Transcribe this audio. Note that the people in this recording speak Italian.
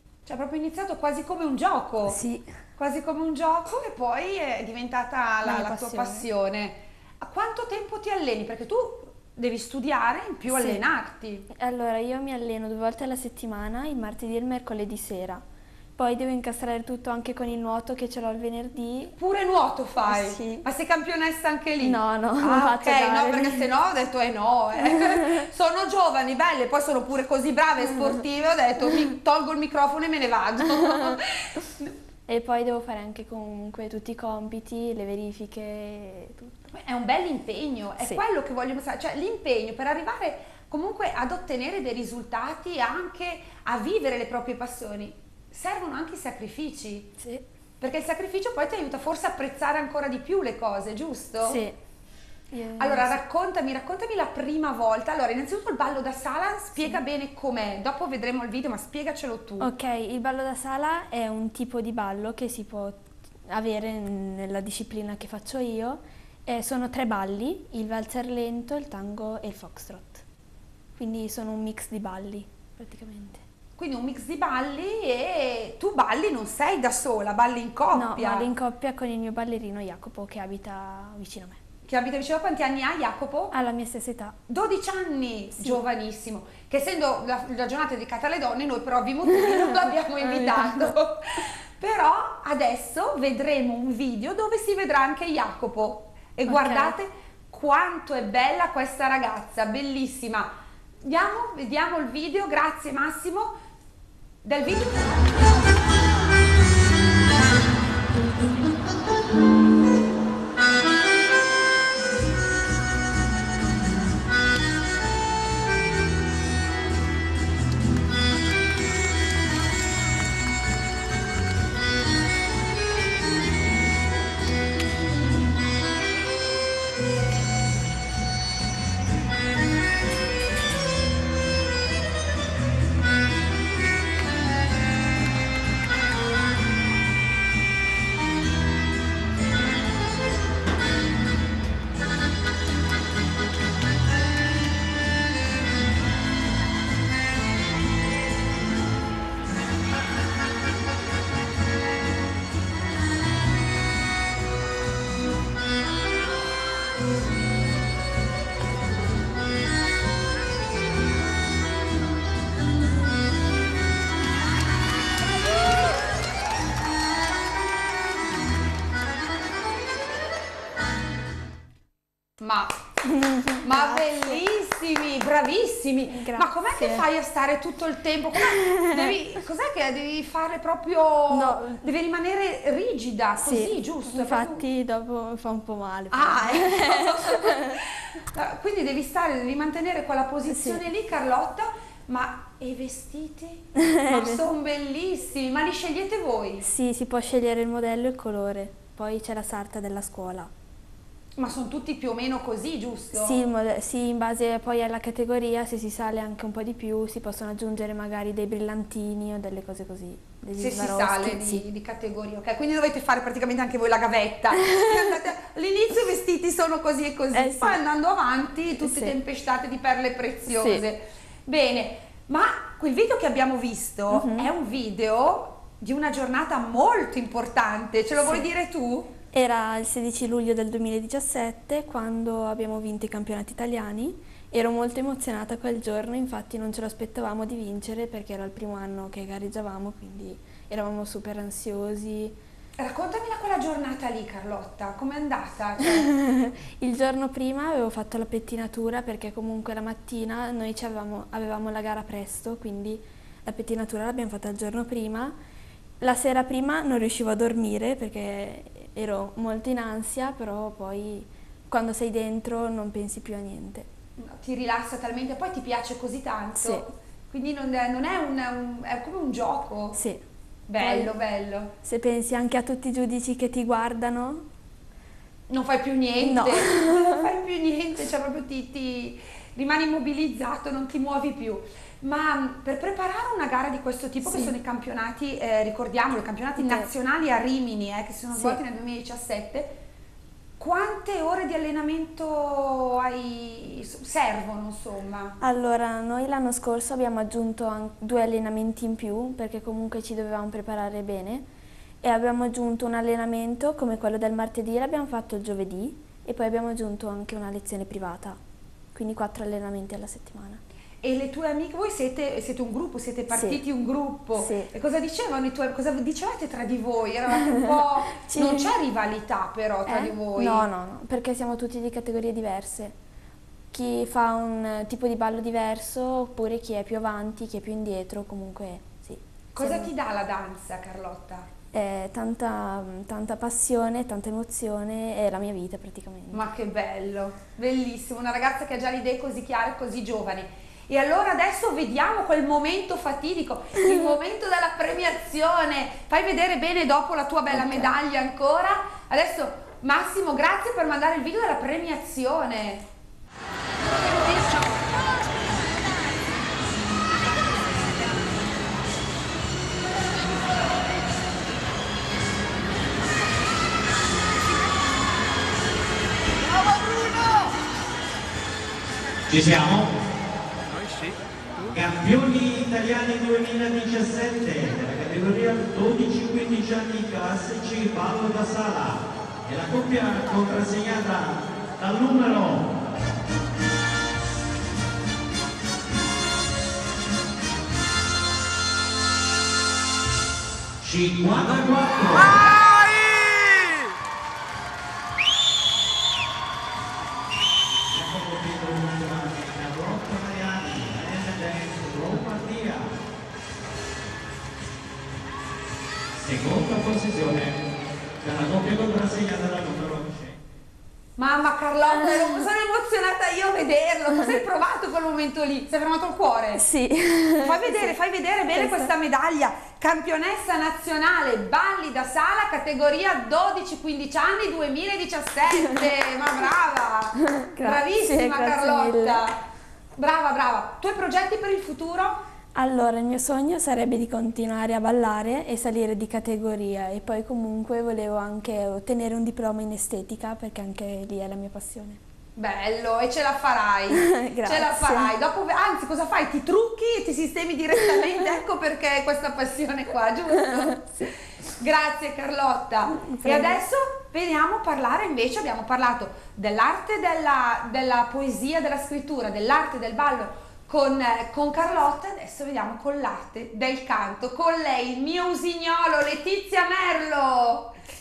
Cioè proprio iniziato quasi come un gioco. Sì. Quasi come un gioco e poi è diventata la, la, la tua passione. A quanto tempo ti alleni? Perché tu devi studiare in più sì. allenarti. Allora io mi alleno due volte alla settimana, il martedì e il mercoledì sera poi devo incastrare tutto anche con il nuoto che ce l'ho il venerdì. Pure nuoto fai? Sì. Ma sei campionessa anche lì? No, no, ah, ok, no, perché se no ho detto eh no, eh. sono giovani, belle, poi sono pure così brave e sportive, ho detto mi tolgo il microfono e me ne vado. E poi devo fare anche comunque tutti i compiti, le verifiche, tutto. È un bel impegno, è Sì. quello che voglio mostrare, cioè l'impegno per arrivare comunque ad ottenere dei risultati e anche a vivere le proprie passioni. Servono anche i sacrifici, Sì. perché il sacrificio poi ti aiuta forse a apprezzare ancora di più le cose, giusto? Sì. Io- Allora raccontami, raccontami la prima volta. Allora, innanzitutto il ballo da sala, spiega bene com'è. Dopo vedremo il video, ma spiegacelo tu. Ok, il ballo da sala è un tipo di ballo che si può avere nella disciplina che faccio io. E sono tre balli, il valzer lento, il tango e il foxtrot. Quindi sono un mix di balli, praticamente. Quindi un mix di balli e tu balli non sei da sola, balli in No, coppia. vado in coppia con il mio ballerino Jacopo che abita vicino a me. Che abita vicino a quanti anni ha Jacopo? Ha la mia stessa età. 12 anni, Sì. giovanissimo. Che essendo la, la giornata dedicata alle donne, noi per ovvi motivi non l'abbiamo invitato. Però adesso vedremo un video dove si vedrà anche Jacopo. E Ok. guardate quanto è bella questa ragazza, bellissima. Andiamo, vediamo il video, grazie Massimo. Del video. Ma bellissimi, bravissimi. Grazie. Ma com'è che fai a stare tutto il tempo? Cos'è che devi fare proprio? No. Devi rimanere rigida, così, Sì, giusto? È proprio- Infatti dopo fa un po' male. Ah, ecco. Quindi devi stare, devi mantenere quella posizione lì, Carlotta. Ma i vestiti? Ma sono bellissimi, ma li scegliete voi? Sì, si può scegliere il modello e il colore. Poi c'è la sarta della scuola. Ma sono tutti più o meno così, giusto? Sì, mode- sì, in base poi alla categoria, se si sale anche un po' di più, si possono aggiungere magari dei brillantini o delle cose così. Se si Swarovski, sale di, sì. di categoria, ok? Quindi dovete fare praticamente anche voi la gavetta. All'inizio i vestiti sono così e così, Eh, sì. poi andando avanti tutte Sì. tempestate di perle preziose. Bene, ma quel video che abbiamo visto Mhm. è un video di una giornata molto importante, ce lo vuoi dire tu? Era il 16 luglio del 2017 quando abbiamo vinto i campionati italiani. Ero molto emozionata quel giorno, infatti non ce lo aspettavamo di vincere perché era il primo anno che gareggiavamo, quindi eravamo super ansiosi. Raccontami da quella giornata lì, Carlotta, com'è andata? Cioè, Il giorno prima avevo fatto la pettinatura perché comunque la mattina noi ci avevamo, avevamo la gara presto, quindi la pettinatura l'abbiamo fatta il giorno prima. La sera prima non riuscivo a dormire perché ero molto in ansia, però poi quando sei dentro non pensi più a niente. ti rilassa talmente, poi ti piace così tanto. Sì. Quindi non è, non è un, un- è come un gioco. Sì. Bello, Poi- bello. Se pensi anche a tutti i giudici che ti guardano, Non fai più niente, No. non fai più niente, cioè proprio ti, ti rimani immobilizzato, non ti muovi più. Ma mh, per preparare una gara di questo tipo, che Sì. sono i campionati, eh, ricordiamolo, i campionati Sì. nazionali a Rimini, eh, che si sono Sì. svolti nel 2017, quante ore di allenamento hai- servono, insomma? Allora, noi l'anno scorso abbiamo aggiunto due allenamenti in più perché comunque ci dovevamo preparare bene e abbiamo aggiunto un allenamento come quello del martedì, l'abbiamo fatto il giovedì e poi abbiamo aggiunto anche una lezione privata, quindi quattro allenamenti alla settimana. E le tue amiche, voi siete, siete un gruppo, siete partiti un gruppo. Sì. E cosa dicevano i tuoi, cosa dicevate tra di voi? Eravate un po'... Ci- Non c'è rivalità però tra Eh? di voi? No, no, no, perché siamo tutti di categorie diverse. Chi fa un eh, tipo di ballo diverso oppure chi è più avanti, chi è più indietro, comunque sì. Cosa siamo- ti dà la danza, Carlotta? è tanta, tanta passione, tanta emozione, è la mia vita praticamente. Ma che bello, bellissimo, una ragazza che ha già le idee così chiare, così giovane. E allora adesso vediamo quel momento fatidico, il momento della premiazione. Fai vedere bene dopo la tua bella Ok. medaglia ancora. Adesso Massimo, grazie per mandare il video della premiazione. Ci siamo? Campioni italiani 2017 della categoria 12-15 anni classe C ballo da sala. E la coppia contrassegnata dal numero 54 Carlotta, ero- sono emozionata io a vederlo. Cosa hai provato quel momento lì? Si è fermato il cuore? Sì. Fai vedere, fai vedere bene questa medaglia. Campionessa nazionale balli da sala categoria 12-15 anni 2017. Ma brava! Grazie, Bravissima grazie Carlotta. mille. Brava, brava. Tuoi progetti per il futuro? Allora, il mio sogno sarebbe di continuare a ballare e salire di categoria e poi comunque volevo anche ottenere un diploma in estetica perché anche lì è la mia passione. Bello, e ce la farai. Grazie. Ce la farai. Dopo, anzi, cosa fai? Ti trucchi e ti sistemi direttamente. ecco perché questa passione qua, giusto? Grazie Carlotta. E Prego. adesso veniamo a parlare invece, abbiamo parlato dell'arte della, della poesia, della scrittura, dell'arte del ballo con, eh, con Carlotta, adesso vediamo con l'arte del canto, con lei, il mio usignolo, Letizia Merlo.